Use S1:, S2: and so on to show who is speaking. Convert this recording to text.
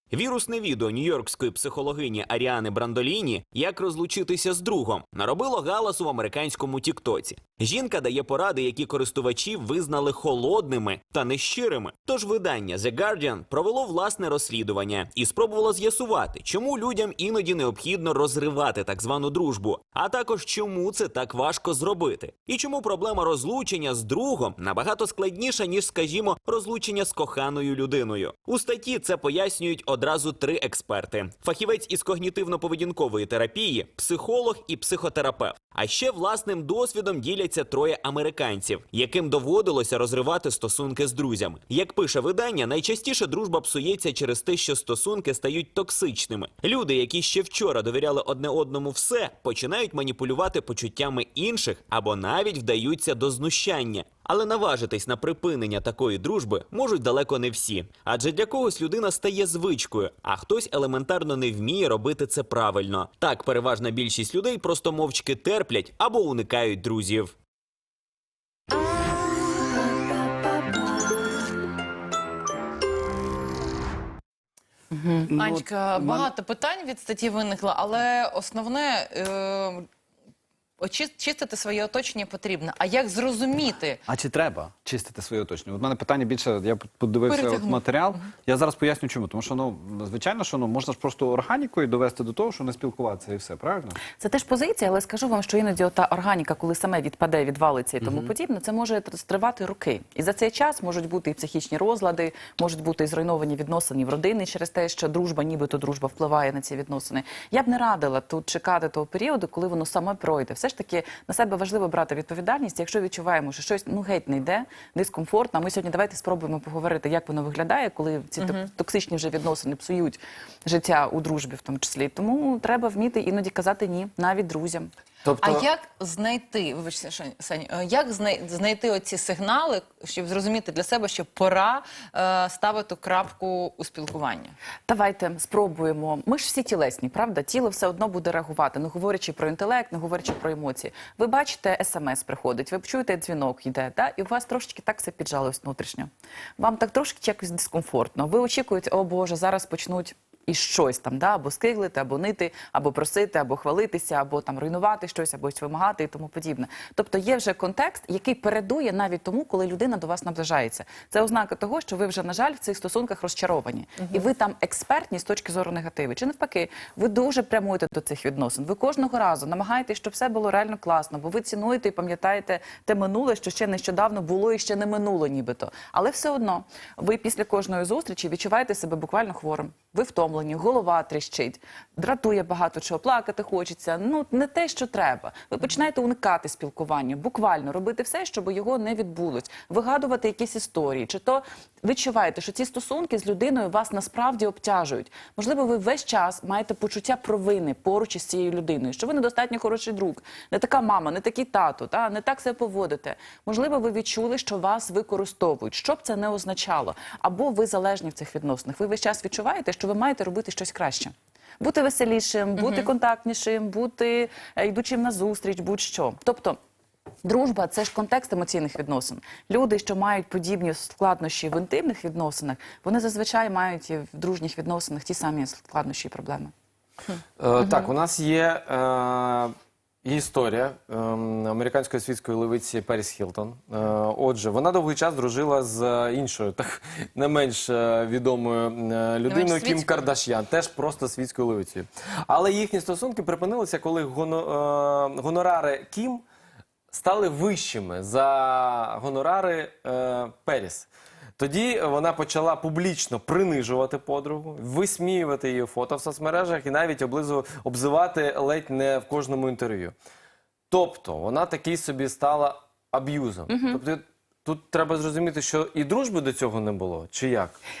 S1: Вірусне відео нью-йоркської психологині Аріани Брандоліні «Як розлучитися з другом» наробило галасу в американському Тіктоці. Жінка дає поради, які користувачі визнали холодними та нещирими. Тож видання The Guardian провело власне розслідування і спробувало з'ясувати, чому людям іноді необхідно розривати так звану дружбу, а також чому це так важко зробити, і чому проблема розлучення з другом набагато складніша ніж, скажімо, розлучення з коханою людиною. У статті це пояснюють одразу три експерти: фахівець із когнітивно-поведінкової терапії, психолог і психотерапевт. А ще власним досвідом діляться троє американців, яким доводилося розривати стосунки з друзями. Як пише видання, найчастіше дружба псується через те, що стосунки стають токсичними. Люди, які ще вчора довіряли одне одному все, починають маніпулювати почуттями інших або навіть вдаються до знущання. Але наважитись на припинення такої дружби можуть далеко не всі. Адже для когось людина стає звичкою, а хтось елементарно не вміє робити це правильно. Так, переважна більшість людей просто мовчки терплять або уникають друзів.
S2: Ну,
S3: Анечка, багато питань від статті виникло, але основне е, чистити своє оточення потрібно. А як зрозуміти?
S2: А чи треба чистити своє оточення? От в мене питання більше. Я подивився от матеріал. Я зараз поясню, чому. Тому що ну звичайно, що ну можна ж просто органікою довести до того, що не спілкуватися і все, правильно?
S4: Це теж позиція, але скажу вам, що іноді та органіка, коли саме відпаде, відвалиться і тому подібне, це може тривати роки. І за цей час можуть бути і психічні розлади, можуть бути і зруйновані відносини в родини через те, що дружба, нібито дружба впливає на ці відносини. Я б не радила тут чекати того періоду, коли воно саме пройде. Все ж таки на себе важливо брати відповідальність. Якщо відчуваємо, що щось ну геть не йде, дискомфортно. Ми сьогодні давайте спробуємо поговорити, як воно виглядає, коли ці ток- токсичні вже відносини псують життя у дружбі, в тому числі. Тому треба вміти іноді казати ні, навіть друзям.
S5: Тобто,
S3: А як знайти, вибачте, Саня, е, як знай- знайти оці сигнали, щоб зрозуміти для себе, що пора е, ставити крапку у спілкуванні?
S4: Давайте спробуємо. Ми ж всі тілесні, правда? Тіло все одно буде реагувати, не говорячи про інтелект, не говорячи про емоції. Ви бачите, смс приходить, ви чуєте дзвінок, йде, да? і у вас трошечки так все піджалось внутрішньо. Вам так трошки якось дискомфортно. Ви очікуєте, о Боже, зараз почнуть. І щось там, да, або скиглити, або нити, або просити, або хвалитися, або там руйнувати щось, або щось вимагати і тому подібне. Тобто є вже контекст, який передує навіть тому, коли людина до вас наближається. Це ознака того, що ви вже, на жаль, в цих стосунках розчаровані, і ви там експертні з точки зору негативи. Чи навпаки, ви дуже прямуєте до цих відносин. Ви кожного разу намагаєтесь, щоб все було реально класно, бо ви цінуєте і пам'ятаєте те минуле, що ще нещодавно було і ще не минуло, нібито. Але все одно ви після кожної зустрічі відчуваєте себе буквально хворим. Ви втомлені, голова тріщить, дратує багато чого, плакати хочеться. Ну не те, що треба. Ви починаєте уникати спілкування, буквально робити все, щоб його не відбулось, вигадувати якісь історії, чи то відчуваєте, що ці стосунки з людиною вас насправді обтяжують. Можливо, ви весь час маєте почуття провини поруч із цією людиною, що ви недостатньо хороший друг, не така мама, не такий тато, та не так себе поводите. Можливо, ви відчули, що вас використовують, що б це не означало, або ви залежні в цих відносинах. Ви весь час відчуваєте, що ви маєте робити щось краще. Бути веселішим, бути контактнішим, бути е, йдучим на зустріч, будь-що. Тобто. Дружба це ж контекст емоційних відносин. Люди, що мають подібні складнощі в інтимних відносинах, вони зазвичай мають і в дружніх відносинах ті самі складнощі і проблеми.
S5: Е, Так, у нас є е, історія е, американської світської левиці Періс Хілтон. Е, отже, вона довгий час дружила з іншою, так не менш е, відомою е, людиною Кім. Кардаш'ян, теж просто світською левицею. Але їхні стосунки припинилися, коли гоно, е, гонорари Кім стали вищими за гонорари е, Періс. Тоді вона почала публічно принижувати подругу, висміювати її фото в соцмережах і навіть облизу, обзивати ледь не в кожному інтерв'ю. Тобто вона такий собі стала аб'юзом. Тобто тут треба зрозуміти, що і дружби до цього не було, чи як?